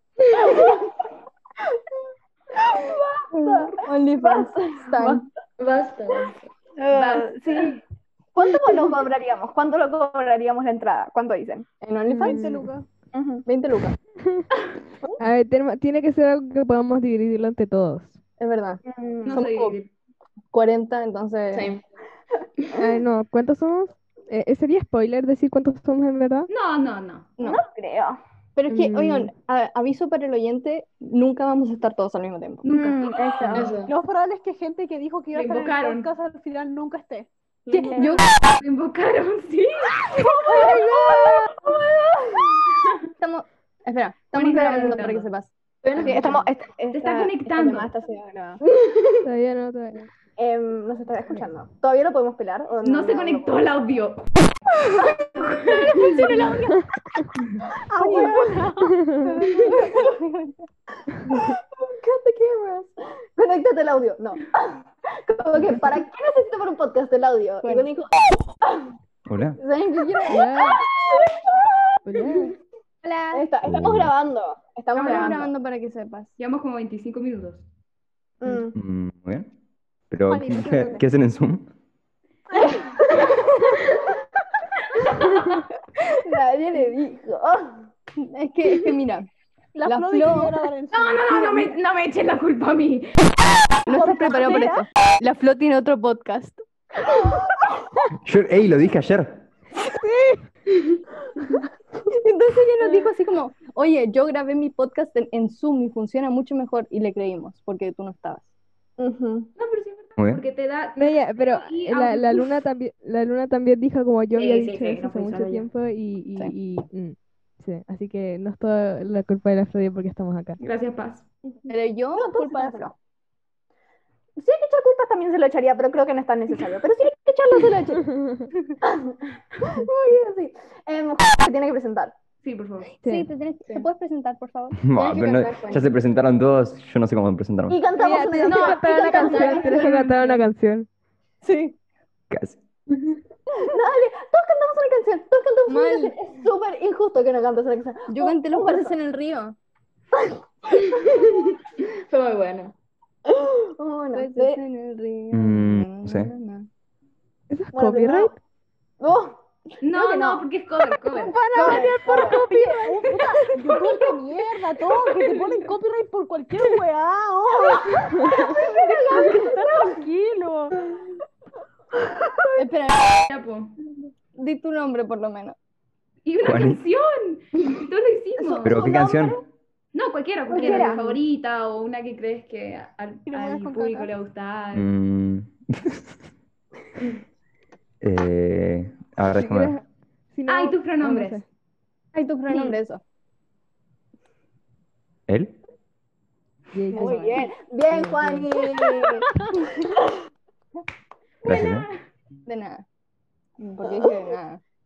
Basta. OnlyFans. Stan. Basta. Ah, sí. ¿Cuánto lo cobraríamos? ¿Cuánto lo cobraríamos la entrada? ¿Cuánto dicen? En OnlyFans. 20 lucas. 20 lucas. A ver, tenemos- tiene que ser algo que podamos dividirlo entre todos. Es verdad. No Son sé como- dividir. 40, entonces. Same. Ay, no, ¿cuántos somos? Eh, ¿sería spoiler decir cuántos somos en verdad? No, no, no. No. Creo. Pero es que, Mm. oigan, a- aviso para el oyente, nunca vamos a estar todos al mismo tiempo. Nunca. Mm, eso. Eso. Lo más probable es que gente que dijo que iba a Lo estar en el invocaron. podcast al final nunca esté. ¿Qué? Yo me invocaron, sí. Estamos, espera, estamos Buenísima grabando pregunta. para que sepas. Sí, estamos, est- Te esta- estás conectando. esta llamada está siendo grabada. Todavía no, todavía no. Em, no se está escuchando. ¿Todavía lo podemos pelar? o No se lo conectó el audio. Cut the cameras. Conéctate el audio. No. Como que, ¿para qué necesito para un podcast el audio? Y Bueno. me dijo, Hola. ¿saben qué quiero? Hola. Hola. Ahí "Ah, está, Estamos Oh. grabando. Estamos Estamos grabando. grabando para que sepas. Llevamos como 25 minutos. Mm. Mm, muy bien. Pero, Vale, no te ¿qué, preocupes. qué hacen en Zoom? Nadie le dijo. Es que, es que mira, La, La Ah, Flo dijo que iba a grabar en No, no, no, no me, no me echen la culpa a mí. no estás preparado para esto. La Flo tiene otro podcast. Yo, ey, lo dije ayer. Entonces ella nos dijo así como, oye, yo grabé mi podcast en, en Zoom y funciona mucho mejor y le creímos porque tú no estabas. No, pero sí es verdad, Muy bien. porque te da. No, ya, pero eh, Y la, la audio. luna también, la luna también dijo como yo Sí, había sí, dicho sí, eso no hace fui mucho solo yo. tiempo y, y, Sí. y, mm, sí. Así que no es toda la culpa de la Flavia porque estamos acá. Gracias, Paz. Pero yo, culpa de Flo. Si hay que echar culpas también se lo echaría, pero creo que no es tan necesario. Pero si hay que echarlo, se lo echaría. Muy bien, sí. Em, se tiene que presentar. Sí, por favor. Sí. Sí, te, tienes- ¿te puedes presentar, por favor? Buah, que pero no- cantar, Juan. ya se presentaron todos, yo no sé cómo presentarme. Y cantamos Mira, una tienes que canción. cantar Y una cantamos canción, tienes que cantar una canción. Sí. Casi. Dale, todos cantamos una canción. Todos cantamos Mal. una canción. Es súper injusto que no cantes una canción. Yo canté oh, los peces en el río. Fue muy bueno. Una, Peces de... en el río. Mm, no sé. Na, na, na. ¿Eso es Bueno, copyright? primero- ¡Oh! No, no, porque es cover, cover. Para bañar por YouTube de mierda, todo, que te ponen copyright por cualquier weá, oh. Está tranquilo. Espera, Ya, po. di tu nombre por lo menos. Y una Juan. canción. Y todos lo hicimos. ¿Pero qué canción? No, cualquiera, Cualquiera. cualquiera, tu favorita o una que crees que a- al, Y lo pones al con público caca. le va a gustar. Mm. Eh, a ver, déjame ver. Si no, Ah, y tus pronombres. no sé. Ay, tu pronombre, eso. ¿Él? Yeah, yeah. Muy bien. Bien, Juani. Gracias. ¿eh? De nada. Porque dije "Ah". nada.